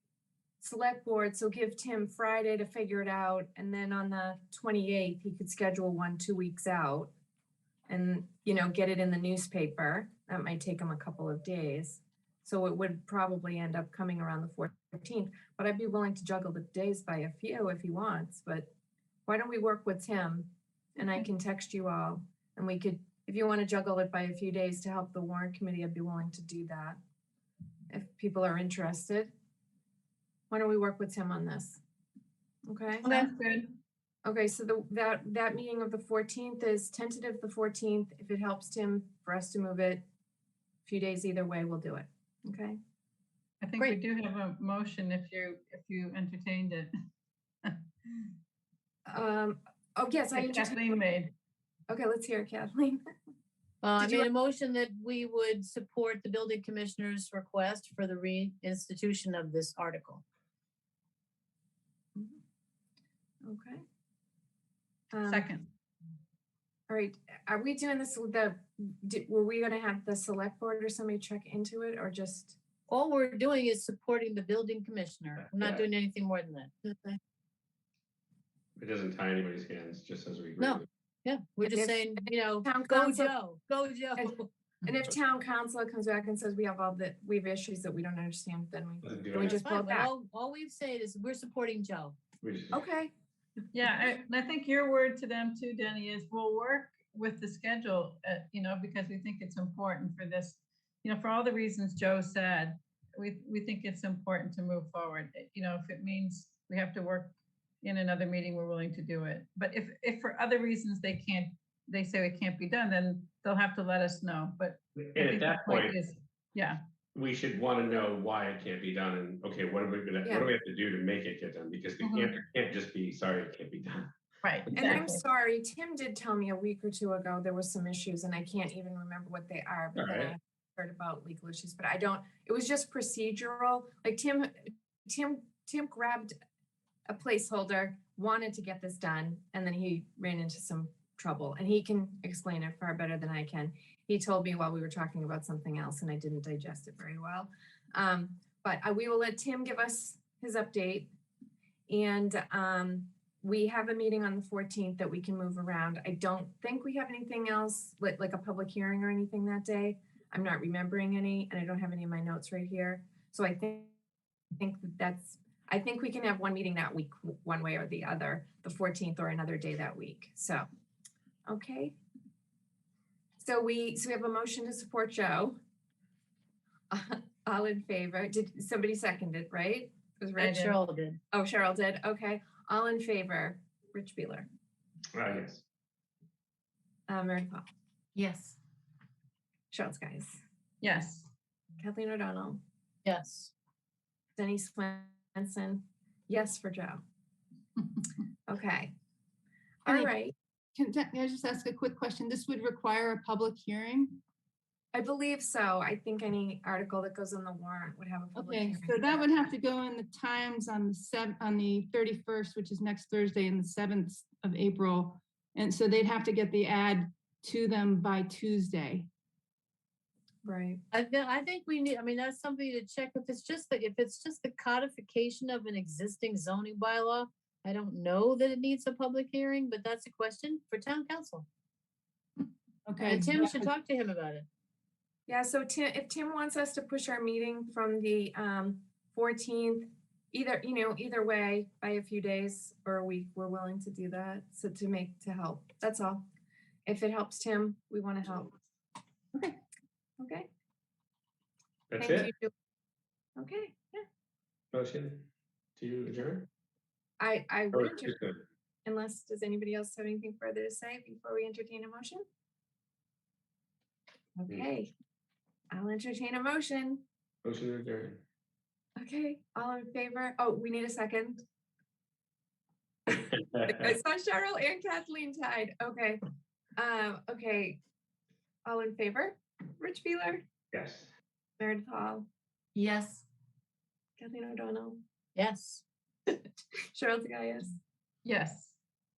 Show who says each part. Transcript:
Speaker 1: select board, so give Tim Friday to figure it out, and then on the twenty-eighth, he could schedule one two weeks out. And, you know, get it in the newspaper. That might take him a couple of days. So it would probably end up coming around the fourteenth, but I'd be willing to juggle the days by a few if he wants, but why don't we work with Tim? And I can text you all, and we could, if you want to juggle it by a few days to help the warrant committee, I'd be willing to do that. If people are interested. Why don't we work with Tim on this? Okay?
Speaker 2: That's good.
Speaker 1: Okay, so the, that, that meeting of the fourteenth is tentative the fourteenth. If it helps Tim for us to move it a few days either way, we'll do it. Okay?
Speaker 2: I think we
Speaker 1: Great.
Speaker 2: do have a motion if you, if you entertained it.
Speaker 1: Um, oh, yes, I,
Speaker 2: That
Speaker 1: entertain-
Speaker 2: Kathleen made.
Speaker 1: okay, let's hear it, Kathleen.
Speaker 3: Uh, I
Speaker 1: Did you-
Speaker 3: made a motion that we would support the building commissioner's request for the reinstitution of this article.
Speaker 1: Okay. Um,
Speaker 2: Second.
Speaker 1: All right, are we doing this with the, di- were we gonna have the select board or somebody check into it or just?
Speaker 3: All we're doing is supporting the building commissioner. I'm not
Speaker 4: Yeah.
Speaker 3: doing anything more than
Speaker 1: Mm-hmm.
Speaker 3: that.
Speaker 4: It doesn't tie anybody's hands, just as we agree.
Speaker 3: No.
Speaker 4: with-
Speaker 3: Yeah, we're just
Speaker 1: If-
Speaker 3: saying, you know,
Speaker 1: Town
Speaker 3: go
Speaker 1: council-
Speaker 3: Joe, go
Speaker 1: And-
Speaker 3: Joe.
Speaker 1: And if town council comes back and says we have all the, we have issues that we don't understand, then we,
Speaker 4: doesn't do
Speaker 1: Can we
Speaker 4: anything.
Speaker 3: That's
Speaker 1: just vote
Speaker 3: fine, but
Speaker 1: that?
Speaker 3: All all we've said is we're supporting Joe.
Speaker 4: We just-
Speaker 1: okay,
Speaker 2: Yeah, I- and I think your word to them too, Denny, is we'll work with the schedule, uh, you know, because we think it's important for this. You know, for all the reasons Joe said, we, we think it's important to move forward. Uh, You know, if it means we have to work in another meeting, we're willing to do it. But if, if for other reasons they can't, they say it can't be done, then they'll have to let us know, but. I
Speaker 4: And
Speaker 2: think
Speaker 4: at
Speaker 2: the
Speaker 4: that point,
Speaker 2: is- Yeah,
Speaker 4: we should want to know why it can't be done and, okay, what are we gonna, what
Speaker 1: Yeah. Mm-hmm.
Speaker 4: do we have to do to make it get done? Because the
Speaker 2: Mhm.
Speaker 4: answer can't just be, sorry, it can't be done.
Speaker 2: right.
Speaker 1: and I'm
Speaker 2: exactly.
Speaker 1: sorry, Tim did tell me a week or two ago there were some issues and I can't even remember what they are, but then I
Speaker 4: Alright.
Speaker 1: heard about legal issues, but I don't, it was just procedural, like Tim, Tim, Tim grabbed a placeholder, wanted to get this done, and then he ran into some trouble, and he can explain it far better than I can. He told me while we were talking about something else, and I didn't digest it very well. Um, but I, we will let Tim give us his update. And, um, we have a meeting on the fourteenth that we can move around. I don't think we have anything else, like, like a public hearing or anything that day. I'm not remembering any, and I don't have any of my notes right here. So I think, I think that that's, I think we can have one meeting that week, w- one way or the other, the fourteenth or another day that week. So, okay. So we, so we have a motion to support Joe. All in favor? Did somebody second it, right? It was
Speaker 2: I
Speaker 1: Rich.
Speaker 2: did.
Speaker 3: Cheryl did.
Speaker 1: Oh, Cheryl did. Okay. All in favor, Rich Beeler,
Speaker 4: Uh, yes.
Speaker 1: uh, Mary Paul,
Speaker 3: Yes.
Speaker 1: Cheryl Skies,
Speaker 2: Yes.
Speaker 1: Kathleen O'Donnell,
Speaker 3: Yes.
Speaker 1: Denny Swenson. Yes for Joe. Okay. All
Speaker 5: Any-
Speaker 1: right.
Speaker 5: Can, can I just ask a quick question? This would require a public hearing?
Speaker 1: I believe so. I think any article that goes on the warrant would have a public
Speaker 5: Okay,
Speaker 1: hearing.
Speaker 5: so that would have to go in the Times on the sev, on the thirty-first, which is next Thursday and the seventh of April. And so they'd have to get the ad to them by Tuesday.
Speaker 1: Right.
Speaker 3: I, thi- I think we need, I mean, that's something to check if it's just the, if it's just the codification of an existing zoning bylaw. I don't know that it needs a public hearing, but that's a question for town council.
Speaker 5: Okay.
Speaker 3: And Tim should talk to him about it.
Speaker 1: Yeah, so Tim, if Tim wants us to push our meeting from the um fourteenth, either, you know, either way, by a few days or a week, we're willing to do that. So to make, to help, that's all. If it helps Tim, we want to help. Okay. Okay.
Speaker 4: That's
Speaker 1: thank
Speaker 4: it?
Speaker 1: you. Okay, yeah,
Speaker 4: Motion to adjourn?
Speaker 1: I, I
Speaker 4: Or
Speaker 1: would, adjourn,
Speaker 4: just a-
Speaker 1: unless, does anybody else have anything further to say before we entertain a motion?
Speaker 4: Hmm.
Speaker 1: Okay, I'll entertain a motion.
Speaker 4: Motion to adjourn.
Speaker 1: Okay, all in favor? Oh, we need a second. I saw Cheryl and Kathleen tied. Okay. Um, okay. All in favor? Rich Beeler,
Speaker 4: Yes.
Speaker 1: Meredith Hall,
Speaker 3: Yes.
Speaker 1: Kathleen O'Donnell,
Speaker 3: Yes.
Speaker 1: Cheryl Tagayas.
Speaker 2: Yes.